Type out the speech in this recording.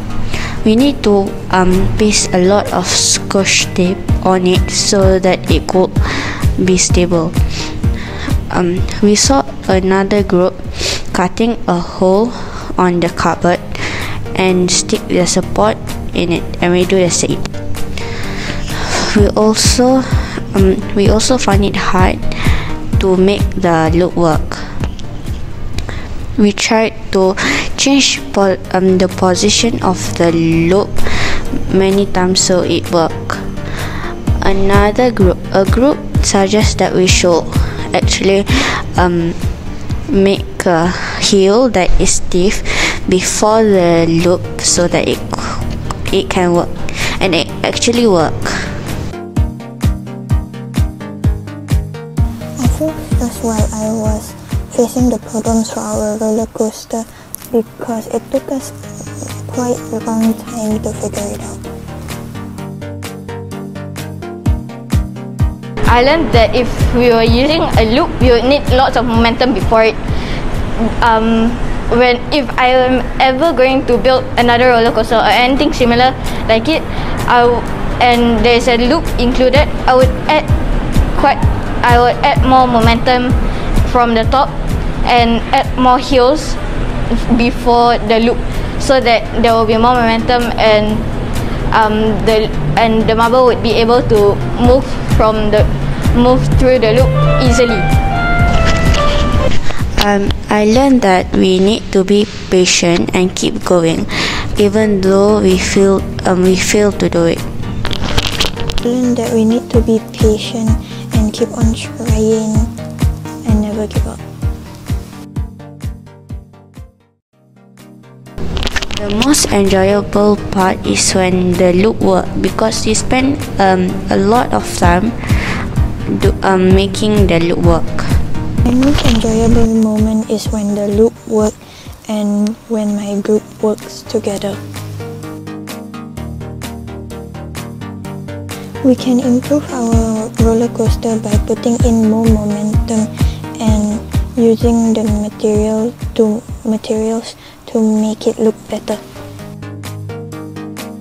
We need to um, paste a lot of scotch tape on it so that it could be stable. Um, we saw another group cutting a hole on the cupboard and stick the support in it and we do the same. We also um, we also find it hard to make the loop work. We tried to change po- um, the position of the loop many times so it worked. Another group, a group suggests that we should actually um, make a heel that is stiff before the loop so that it it can work and it actually work. I think that's why I was facing the problems for our roller coaster because it took us quite a long time to figure it out. I learned that if we were using a loop, we would need lots of momentum before it. Um, when if I am ever going to build another roller coaster or anything similar like it, I w- and there's a loop included, I would add quite, I would add more momentum from the top and add more heels before the loop, so that there will be more momentum and um, the and the marble would be able to move from the move through the loop easily. Um, I learned that we need to be patient and keep going, even though we feel um, we fail to do it. I learned that we need to be patient and keep on trying and never give up. The most enjoyable part is when the loop work because you spend um, a lot of time do, um, making the loop work. My most enjoyable moment is when the loop works and when my group works together. We can improve our roller coaster by putting in more momentum and using the material to materials to make it look better.